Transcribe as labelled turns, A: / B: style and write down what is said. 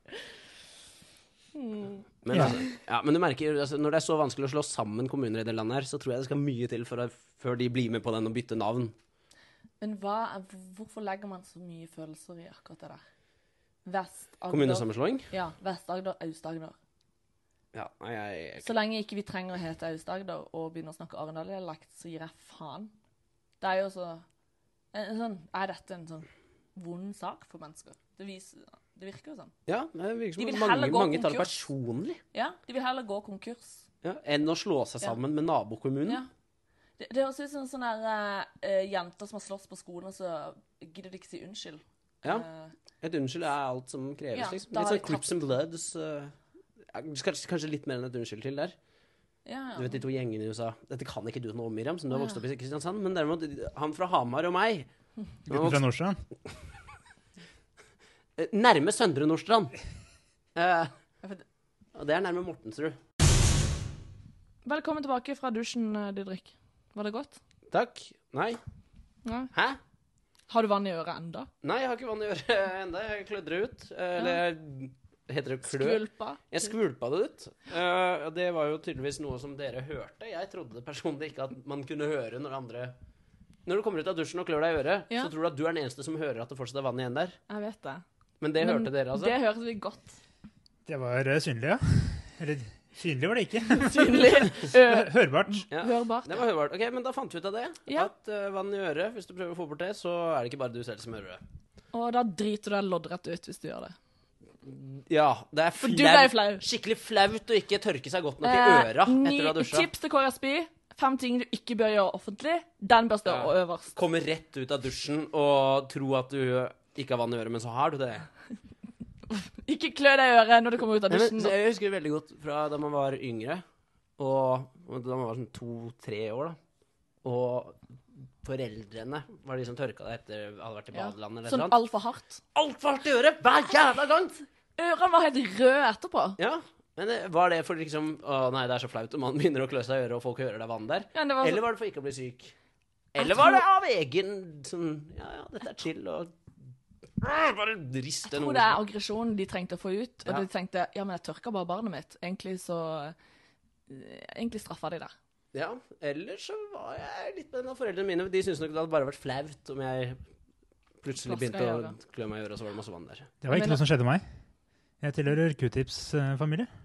A: Hmm.
B: Men,
C: Ja.
B: altså, ja, men du merker, altså, når det er så vanskelig å slå sammen kommuner i det landet her, så tror jeg det skal mye til for å, før de blir med på den og bytter navn.
A: Men hva, hvorfor legger man så mye følelser i akkurat det der? Vest-Agder,
B: Kommunesammenslåing?
A: ja, Vest-Agder, Aust-Agder.
B: Ja, nei, jeg,
A: Så lenge ikke vi trenger å hete Aust-Agder og begynne å snakke Arendal-dialekt, så gir jeg faen. Det er jo så en, en sånn, Er dette en sånn vond sak for mennesker? Det, viser, det virker jo sånn.
B: ja, det virker
A: De
B: som
A: vil
B: at
A: heller
B: mange,
A: gå
B: mange tar det
A: konkurs.
B: personlig
A: Ja, de vil heller gå konkurs.
B: ja, enn å slå seg
A: Ja.
B: sammen med nabokommunen.
A: Ja. Det, det høres ut som sånne der, eh, jenter som har slåss på skolen, og så gidder de ikke si unnskyld.
B: Ja.
A: Eh,
B: Et unnskyld er alt som kreves,
A: Ja,
B: liksom.
A: da
B: Litt
A: har
B: sånn
A: de
B: Crips and Bloods. eh, ja, kanskje, kanskje litt mer enn et unnskyld til der.
A: ja, ja.
B: Du vet de to gjengene i USA Dette kan ikke du noe om, Miriam, som du har
A: Å,
B: vokst opp i Kristiansand. Men derimot, han fra Hamar og meg han
C: gutten
B: vokste-
C: fra Nordstrand.
B: eh, Nærme Søndre Nordstrand. Eh, Og det er nærme Mortensrud.
A: Velkommen tilbake fra dusjen, eh, Didrik. Var det godt?
B: Takk. Nei.
A: Nei.
B: Hæ?
A: Har du vann i øret enda?
B: Nei, jeg har ikke vann i øret enda. Jeg klødder ut. Eh, Eller jeg- heter det klø?
A: Skvulpa?
B: Jeg skvulpa det ut. Eh, og det var jo tydeligvis noe som dere hørte. Jeg trodde personlig ikke at man kunne høre når andre Når du kommer ut av dusjen og klør deg i øret,
A: Ja.
B: så tror du at du er den eneste som hører at det fortsatt er vann igjen der.
A: Jeg vet det.
B: Men det
A: Men
B: hørte dere, altså?
A: Det hørte vi godt.
C: Det var eh, synlig, ja. Eller synlig var det ikke.
A: Synlig. Ø-
C: Hørbart.
B: Ja.
A: Hørbart.
B: Det var hørbart. Ok, Men da fant vi ut av det.
A: Ja.
B: At eh, vann i øret, hvis du prøver å få bort det, så er det ikke bare du selv som hører det.
A: Og da driter du deg loddrett ut hvis du gjør det.
B: Ja, det er
A: For du ble
B: flaut.
A: flau.
B: Skikkelig flaut å ikke tørke seg godt nok i
A: Eh,
B: øra
A: ny-
B: etter å ha dusja.
A: Tips til Kåre Spy. Fem ting du ikke bør gjøre offentlig. Den bør stå
B: Ja.
A: øverst.
B: Komme rett ut av dusjen og tro at du ikke har vann i øret, men så har du det.
A: Ikke klø deg i øret når du kommer ut av
B: Nei, men,
A: dusjen.
B: så jeg husker veldig godt fra da man var yngre, og og da man var sånn to-tre år, da. Og foreldrene var de som tørka deg etter hadde vært i
A: Ja.
B: badelandet liksom. eller noe
A: Sånn
B: sånt.
A: altfor hardt.
B: Altfor hardt i øret hver jævla gang!
A: Ørene var helt røde etterpå.
B: Ja, men eh, var det for liksom Å nei, det er så flaut om man begynner å klø seg i øret, og folk hører det er vann der?
A: Ja, det var
B: Eller
A: så,
B: var det for ikke å bli syk? Eller var det av egen sånn Ja, ja, dette er chill, og Ah, Bare riste
A: jeg tror
B: noe.
A: det er aggresjonen de trengte å få ut. Og
B: Ja.
A: de tenkte ja, men jeg tørka bare barnet mitt. Egentlig så eh, Egentlig straffa de det.
B: Ja, ellers så var jeg litt med en av foreldrene mine. De syntes nok det hadde bare vært flaut om jeg plutselig
A: Plaska
B: begynte
A: i
B: å
A: øret.
B: klø meg i øret, og så var det masse vann der.
C: Det var ikke
A: Men-
C: noe som skjedde meg. Jeg tilhører eh, Q-tips-familie.